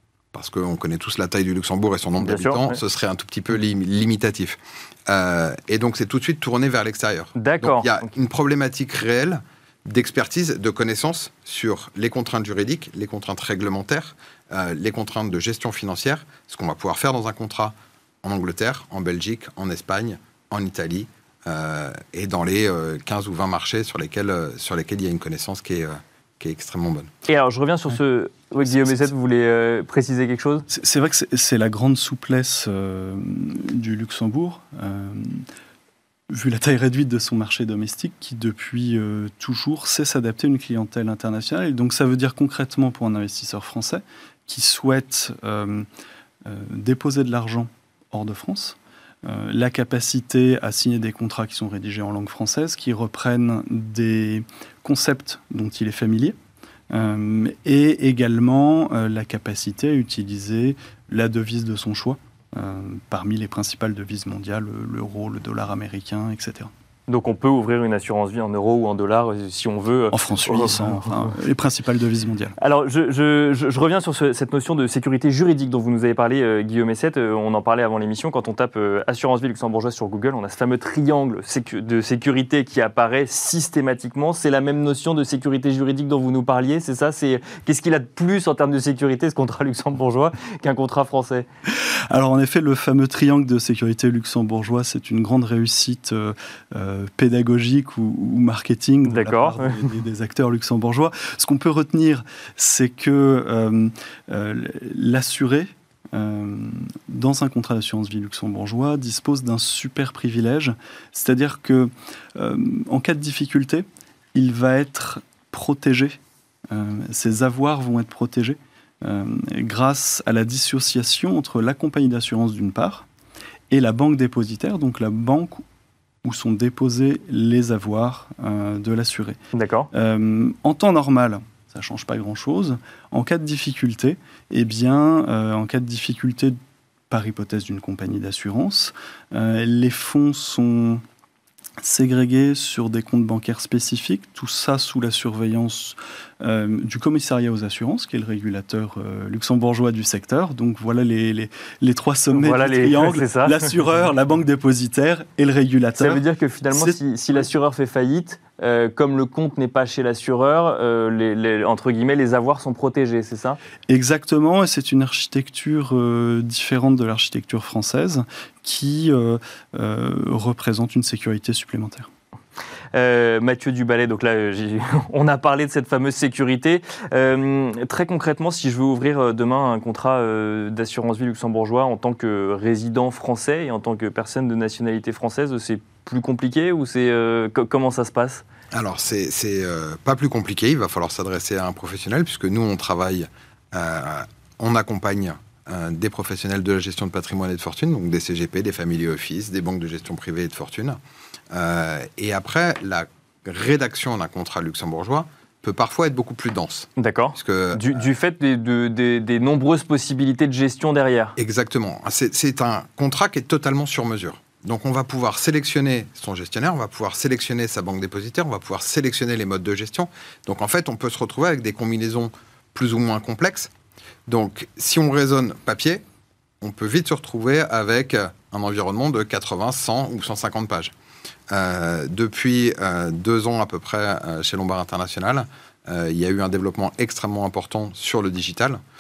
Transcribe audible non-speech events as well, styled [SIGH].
parce qu'on connaît tous la taille du Luxembourg et son nombre d'habitants, ce serait un tout petit peu limitatif. Euh, et donc c'est tout de suite tourné vers l'extérieur. D'accord. Il y a une problématique réelle d'expertise, de connaissances sur les contraintes juridiques, les contraintes réglementaires, euh, les contraintes de gestion financière, ce qu'on va pouvoir faire dans un contrat en Angleterre, en Belgique, en Espagne, en Italie, euh, et dans les 15 euh, ou 20 marchés sur lesquels, sur lesquels il y a une connaissance qui est, qui est extrêmement bonne. Et alors, je reviens sur ce... Oui, Guillaume Essette, vous voulez préciser quelque chose? C'est vrai que c'est la grande souplesse du Luxembourg vu la taille réduite de son marché domestique, qui depuis euh, toujours sait s'adapter à une clientèle internationale. Donc ça veut dire concrètement pour un investisseur français qui souhaite euh, euh, déposer de l'argent hors de France, la capacité à signer des contrats qui sont rédigés en langue française, qui reprennent des concepts dont il est familier, et également la capacité à utiliser la devise de son choix parmi les principales devises mondiales, l'euro, le dollar américain, etc. Donc on peut ouvrir une assurance vie en euros ou en dollars euh, si on veut. En France suisse, enfin, les principales devises mondiales. Alors je, je, je, reviens sur cette notion de sécurité juridique dont vous nous avez parlé, euh, Guillaume Essette. Euh, on en parlait avant l'émission. Quand on tape assurance vie luxembourgeoise sur Google, on a ce fameux triangle de sécurité qui apparaît systématiquement. C'est la même notion de sécurité juridique dont vous nous parliez, c'est ça? C'est Qu'est-ce qu'il a de plus en termes de sécurité, ce contrat [LAUGHS] luxembourgeois, qu'un contrat français? Alors en effet, le fameux triangle de sécurité luxembourgeois, c'est une grande réussite. Euh, pédagogique ou, marketing de des, acteurs luxembourgeois. Ce qu'on peut retenir, c'est que euh, euh, l'assuré, dans un contrat d'assurance vie luxembourgeois, dispose d'un super privilège, c'est-à-dire que en cas de difficulté, il va être protégé, ses avoirs vont être protégés grâce à la dissociation entre la compagnie d'assurance d'une part et la banque dépositaire, donc la banque où sont déposés les avoirs euh, de l'assuré. D'accord. Euh, en temps normal, ça ne change pas grand-chose. En cas de difficulté, eh bien, euh, en cas de difficulté par hypothèse d'une compagnie d'assurance, les fonds sont ségrégés sur des comptes bancaires spécifiques, tout ça sous la surveillance euh, du commissariat aux assurances, qui est le régulateur euh, luxembourgeois du secteur. Donc voilà les, les, les trois sommets voilà du [LAUGHS] triangle, l'assureur, la banque dépositaire et le régulateur. Ça veut dire que finalement, si, si l'assureur fait faillite, euh, comme le compte n'est pas chez l'assureur, les, les, entre guillemets, les avoirs sont protégés, c'est ça? Exactement, et c'est une architecture différente de l'architecture française qui représente une sécurité supplémentaire. Mathieu Duballet, donc là, [LAUGHS] on a parlé de cette fameuse sécurité. très concrètement, si je veux ouvrir demain un contrat d'assurance vie luxembourgeois en tant que résident français et en tant que personne de nationalité française, c'est plus compliqué ou c'est comment ça se passe? Alors, c'est euh, pas plus compliqué. Il va falloir s'adresser à un professionnel, puisque nous, on travaille, euh, on accompagne euh, des professionnels de la gestion de patrimoine et de fortune, donc des CGP, des family office, des banques de gestion privée et de fortune. et après, la rédaction d'un contrat luxembourgeois peut parfois être beaucoup plus dense. D'accord. Du, du, fait des, des, nombreuses possibilités de gestion derrière. Exactement. C'est un contrat qui est totalement sur mesure. Donc on va pouvoir sélectionner son gestionnaire, on va pouvoir sélectionner sa banque dépositaire, on va pouvoir sélectionner les modes de gestion. Donc en fait, on peut se retrouver avec des combinaisons plus ou moins complexes. Donc si on raisonne papier, on peut vite se retrouver avec un environnement de 80, 100 ou 150 pages. Euh, depuis euh, deux ans à peu près euh, chez Lombard International, il y a eu un développement extrêmement important sur le digital.